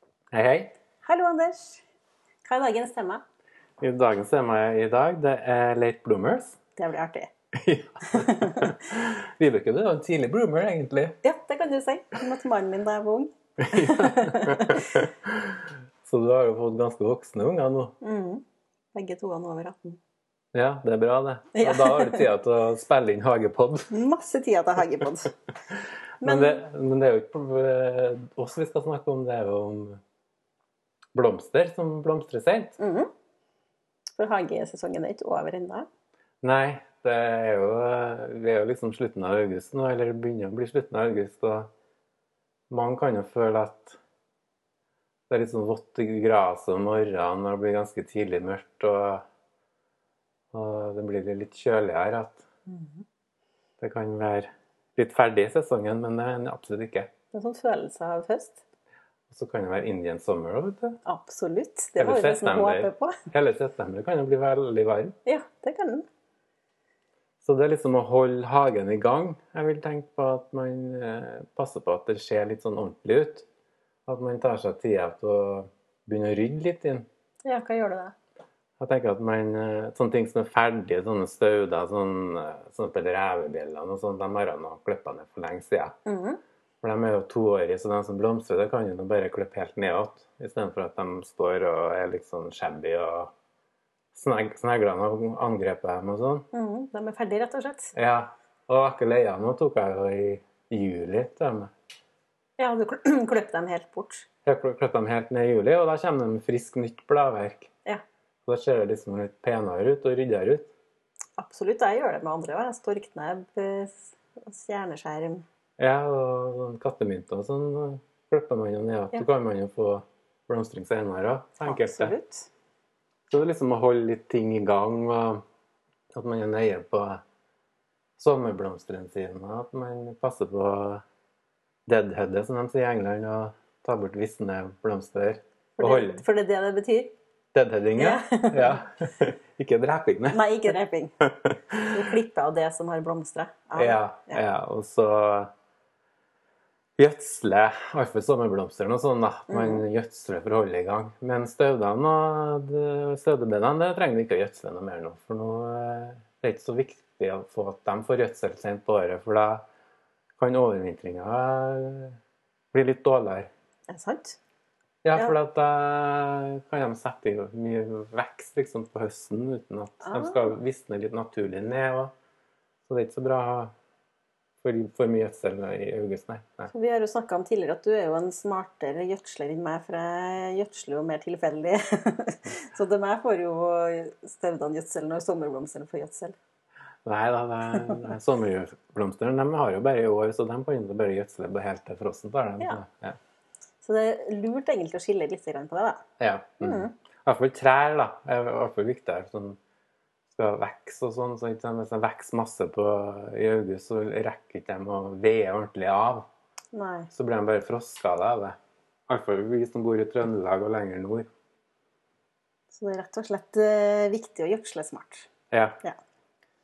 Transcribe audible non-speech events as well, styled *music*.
Hei, hei. Hallo, Anders. Hva er dagens tema? I dagens tema i dag, det er late *laughs* bloomers. Det blir artig. Ja. Vibeke, du er jo en tidlig bloomer, egentlig. Ja, det kan du si. Jeg møtte mannen min da jeg var ung. *laughs* Så du har jo fått ganske voksne unger nå. Mhm. Begge to er nå over 18. Ja, det er bra, det. Ja. Og da har du tida til å spille inn hagepod. Masse tid til Hagepodd. *laughs* Men, det, men det er jo ikke eh, oss vi skal snakke om, det er jo om blomster som blomstrer sent. Mhm. For hagesesongen er ikke over ennå. Nei, det er jo Vi er jo liksom slutten av august nå, eller det begynner å bli slutten av august, og man kan jo føle at det er litt sånn vått i gresset om morgenen, og det blir ganske tidlig mørkt, og, og det blir litt kjøligere. At det kan være litt ferdig i sesongen, men det er den absolutt ikke. Det er sånn følelse av høst. Og så kan det være Indian summer òg, vet du. Absolutt. Det Er det var jo det som jeg september? håpet på. Hele september kan jo bli veldig varm. Ja, det kan den. Så det er liksom å holde hagen i gang. Jeg vil tenke på at man eh, passer på at det ser litt sånn ordentlig ut. At man tar seg tida til å begynne å rydde litt inn. Ja, hva gjør du da? Jeg tenker at man, eh, Sånne ting som er ferdige, sånne stauder, sånn, eh, sånn på revebjellene og sånn, de har jeg nå klippa ned for lenge siden. Mhm. For de er jo toårige, så de som blomstrer, det kan jo nå bare klippe helt nedåt. Istedenfor at de står og er litt sånn shabby og sneg, sneglene har angrepet dem og sånn. Mhm. De er ferdige, rett og slett. Ja, og akkurat leia nå tok jeg jo i juli til dem. Ja, du kl- *clears throat* kløp dem helt bort. Jeg kl- klippet dem helt ned i juli, og da kommer det med frisk nytt bladverk. Ja. Og da ser det liksom litt penere ut og ryddigere ut. Absolutt, jeg gjør det med andre òg. Storknebb, eh, stjerneskjerm Ja, og sånn kattemynt og sånn og klipper man jo ned, Ja. så kan man jo få blomstring senere også, enkelte. Absolutt. Så det er liksom å holde litt ting i gang, og at man er nøye på sommerblomstene sine, og at man passer på deadheadet, som de sier i England, og tar bort visne blomster. Og For holder det, for det er det det betyr. deadheading, ja. ja. *laughs* ikke dreping, nei. Nei, ikke *laughs* dreping. Du klipper av det som har blomstra. Ja, ja. Og så gjødsle, i hvert fall sommerblomstene og sånn, da. Man gjødsler for å holde i gang. Men støvdene og de- støvdebedene, det trenger vi ikke å gjødsle noe mer nå. For nå eh, det er ikke så viktig å få at de får gjødsel sent på året, for da kan overvintringa eh, bli litt dårligere. Er det sant? Ja. Ja, for at da kan de sette i gang mye vekst liksom, på høsten uten at Ah. de skal visne litt naturlig ned. Og, så det er ikke så bra å ha for, for mye gjødsel i august, nei. nei. Vi har jo snakka om tidligere at du er jo en smartere gjødsler enn meg, for jeg gjødsler jo mer tilfeldig. *laughs* Så til meg får jo støvdene gjødsel når sommerblomstene får gjødsel. Nei da, det *laughs* er- det er sommerblomstene Sånn de har jo bare i år, så de kan jo bare gjødsle på helt til frossen tar dem. Ja. Ja. Så det er lurt egentlig å skille litt grann på det, da. ja. Mm. I hvert fall trær, da. er i hvert fall viktigere. Sånn, skal vokse og sånn. Så ikke sant, hvis de vokser masse på, i august, så rekker ikke de å vede ordentlig av. Nei. så blir de bare froskada av det. I hvert fall vi som bor i Trøndelag og lenger nord. Så det er rett og slett eh, viktig å gjødsle smart. Ja. Ja.